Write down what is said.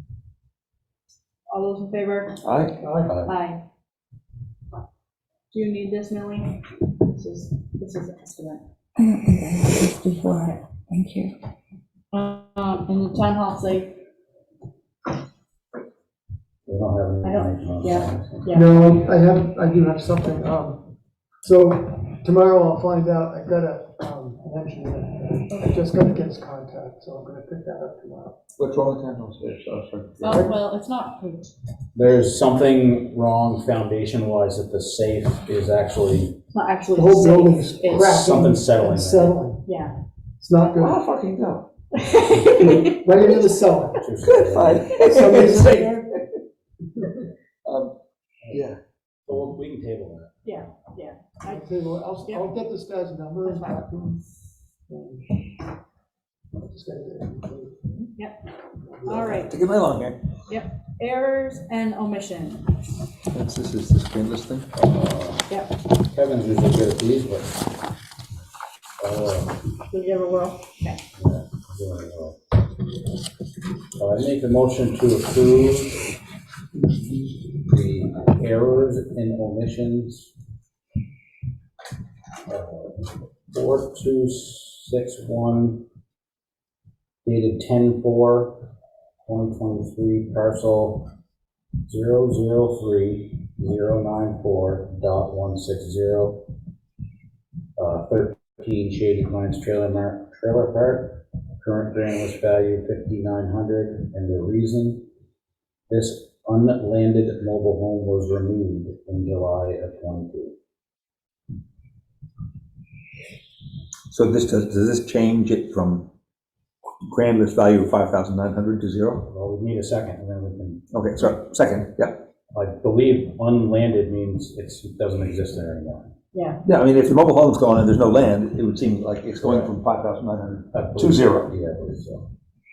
All those in favor? All right, Aye. Aye. Do you need this, Millie? This is, this is an estimate. I don't think I have this before. Thank you. Um, and the town hall safe, We don't have any I don't- information on yeah. that. Yeah. No, I have, I do have something, um, so tomorrow I'll find out, I got a, um, an engineer, I just gotta get his contact, so I'm gonna pick that up tomorrow. what's wrong with that? Oh, sorry. oh, well, it's not approved. There's something wrong foundation-wise that the safe is actually, It's not actually The whole safe. building is It's- cracking. Something's settling. It's settling, Yeah. it's not good, Wow, fucking go. right into the cellar. Good fight. Somebody's in there. Um, Yeah. Well, we can table that. I tell you what, I'll, I'll get this guy's number and talk to him. And I'll just gotta get it. All right, Taking my long hair. errors and omission. That's, this is the screenless thing. Kevin's usually good at these, but. uh, Did you ever whirl? Okay. doing well. Uh, I make a motion to approve the errors and omissions. uh, Four, two, six, one, dated ten, four, twenty twenty-three, parcel zero, zero, three, zero, nine, four, dot, one, six, zero. Uh, thirteen Shady Pines Trailer Mar, Trailer Park, current groundless value fifty-nine hundred, and the reason this unlanded mobile home was removed in July of twenty-two. So this, does, does this change it from grand list value of five thousand nine hundred to zero? Well, we need a second, and then we can, Okay, so, second, yeah. I believe unlanded means it's, it doesn't exist there anymore. Yeah, I mean, if the mobile home's gone and there's no land, it would seem like it's going from five thousand nine hundred, I believe- To zero. Yeah, I believe so.